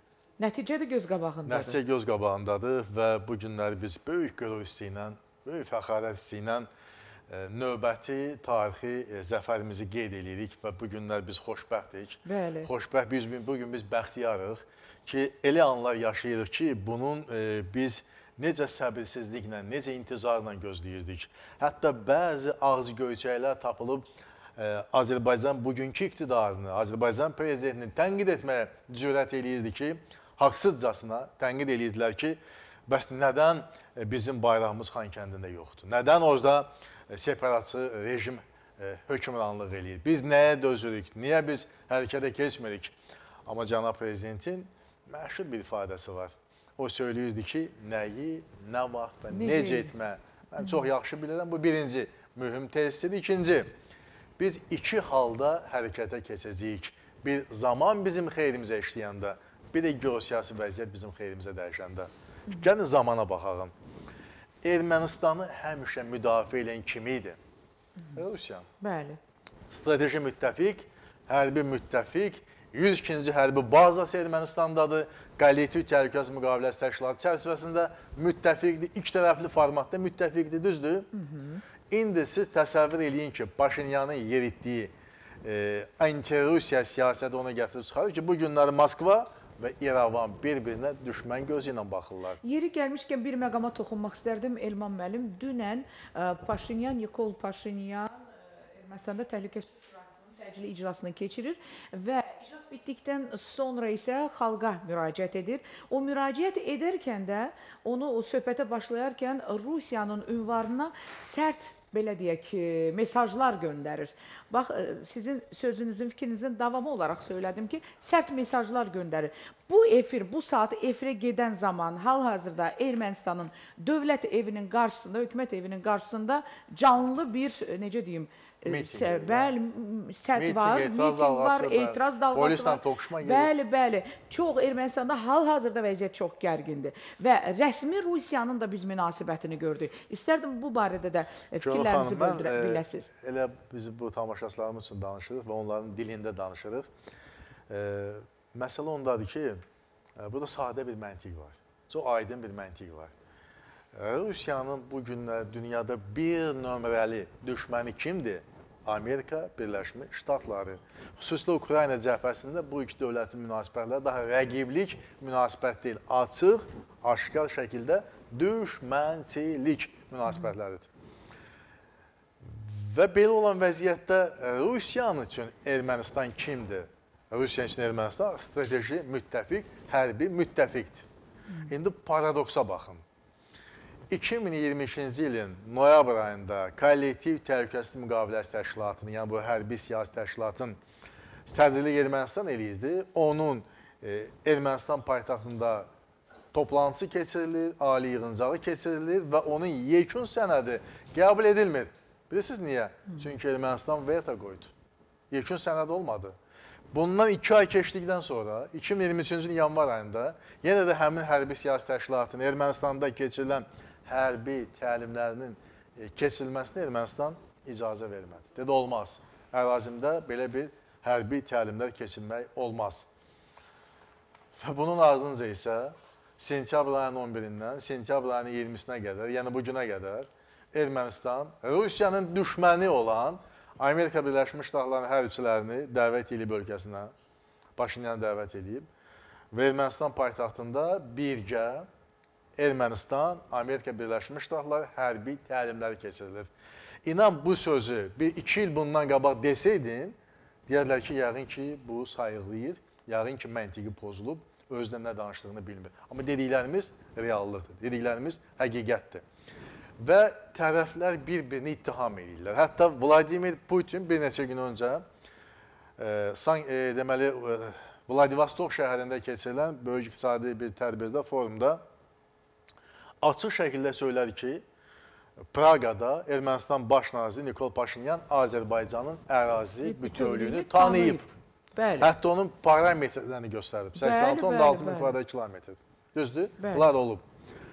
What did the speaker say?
Nəticə də göz qabağındadır. Nəticə göz qabağındadır və bu günləri biz böyük qürur hissi ilə, böyük fəxarət hissi ilə e, növbəti tarixi e, zəfərimizi qeyd edirik və bu günlər biz xoşbəxtik. Bəli. Xoşbəxt biz bu gün biz bəxtiyarıq ki, elə anlar yaşayırıq ki, bunun e, biz necə səbirsizliklə, necə intizarla gözləyirdik. Hətta bəzi ağız göyçəklər tapılıb Azərbaycan bugünkü iqtidarını, Azərbaycan prezidentini tənqid etməyə cürət eləyirdi ki, haqsızcasına tənqid edirdilər ki, bəs nədən e, bizim bayrağımız Xankəndində yoxdur? Nədən orada e, separatçı rejim e, hökmranlıq eləyir? Biz nəyə dözürük? Niyə biz hərəkətə keçmirik? Amma cənab prezidentin məşhur bir ifadəsi var. O söyləyirdi ki, nəyi, nə vaxt və necə etmə. Mən çox yaxşı bilirəm. Bu birinci mühüm tezisidir. İkinci, biz iki halda hərəkətə keçəcəyik. Bir zaman bizim xeyrimizə işləyəndə, Bir də geosiyasi vəziyyət bizim xeyrimizə dəyişəndə. Gəlin zamana baxaq. Ermənistanı həmişə müdafiə edən kim idi? Rusiya. Bəli. Strateji müttəfiq, hərbi müttəfiq, 102-ci hərbi bazası Ermənistandadır. Qalitiv Təhlükəsizlik Müqaviləsi Təşkilatı çərçivəsində müttəfiqdir, iki tərəfli formatda müttəfiqdir, düzdür? Hı -hı. İndi siz təsəvvür eləyin ki, Paşinyanın yeritdiyi e, anti-Rusiya siyasəti ona gətirib çıxarır ki, bu günləri Moskva və İrəvan bir-birinə düşmən gözü ilə baxırlar. Yeri gəlmişkən bir məqama toxunmaq istərdim Elman müəllim. Dünən ə, Paşinyan, Nikol Paşinyan Ermənistanda Təhlükəsizlik Şurasının təcili iclasını keçirir və iclas bitdikdən sonra isə xalqa müraciət edir. O müraciət edərkən də onu söhbətə başlayarkən Rusiyanın ünvanına sərt belə deyək ki, mesajlar göndərir. Bax, e, sizin sözünüzün, fikrinizin davamı olaraq söylədim ki, sərt mesajlar göndərir. Bu efir, bu saat efirə gedən zaman hal-hazırda Ermənistanın dövlət evinin qarşısında, hökumət evinin qarşısında canlı bir, e, necə deyim, Miting sə- edir, bəli, sədd Miting, var, etiraz miting dalğası var, etiraz dalğası polislə var. toqquşma gedir. Bəli, bəli. Çox Ermənistanda hal-hazırda vəziyyət çox gərgindir və rəsmi Rusiyanın da biz münasibətini gördük. İstərdim bu barədə də e, fikirlərinizi xanım, mən bildirə e, elə biz bu tamaşaçılarımız üçün danışırıq və onların dilində danışırıq. E, məsələ ondadır ki, e, burada sadə bir məntiq var. Çox aydın bir məntiq var. Rusiyanın bu günlər dünyada bir nömrəli düşməni kimdir? Amerika Birləşmiş Ştatları. Xüsusilə Ukrayna cəbhəsində bu iki dövlətin münasibətləri daha rəqiblik münasibət deyil, açıq, aşkar şəkildə düşmənçilik münasibətləridir. Və belə olan vəziyyətdə Rusiyanın üçün Ermənistan kimdir? Rusiya üçün Ermənistan strateji müttəfiq, hərbi müttəfiqdir. İndi paradoksa baxın. 2022-ci ilin noyabr ayında kollektiv təhlükəsizlik müqaviləsi təşkilatının, yəni bu hərbi siyasi təşkilatın sədrliyi Ermənistan eləyirdi. Onun e, Ermənistan paytaxtında toplantısı keçirilir, ali yığıncağı keçirilir və onun yekun sənədi qəbul edilmir. Bilirsiniz niyə? Çünki Ermənistan veto qoydu. Yekun sənəd olmadı. Bundan iki ay keçdikdən sonra 2023-cü ilin yanvar ayında yenə də həmin hərbi siyasi təşkilatın Ermənistanda keçirilən hərbi təlimlərinin e, keçirilməsinə Ermənistan icazə vermədi. Dedi olmaz. Ərazimdə belə bir hərbi təlimlər keçirmək olmaz. Və bunun ardınca isə sentyabr ayının 11-dən sentyabr ayının 20-sinə qədər, yəni bu günə qədər Ermənistan Rusiyanın düşməni olan Amerika Birləşmiş Ştatlarının hərbçilərini dəvət edib ölkəsinə, Paşinyan dəvət edib və Ermənistan paytaxtında birgə Ermənistan, Amerika Birləşmiş Ştatları hərbi təlimləri keçirilir. İnan bu sözü bir iki il bundan qabaq desəydin, deyərlər ki, yəqin ki, bu sayıqlayır, yəqin ki, məntiqi pozulub, özünə nə danışdığını bilmir. Amma dediklərimiz reallıqdır, dediklərimiz həqiqətdir. Və tərəflər bir-birini ittiham edirlər. Hətta Vladimir Putin bir neçə gün öncə e, san, e, deməli e, Vladivostok şəhərində keçirilən böyük iqtisadi bir tədbirdə, forumda açıq şəkildə söylədi ki, Praqada Ermənistan baş naziri Nikol Paşinyan Azərbaycanın ərazi bütövlüyünü tanıyıb. Bəli. Hətta onun parametrlərini göstərib. Bəli, 86.6 bəli, min bəli. kvadrat kilometr. Düzdür? Bəli. Bunlar olub.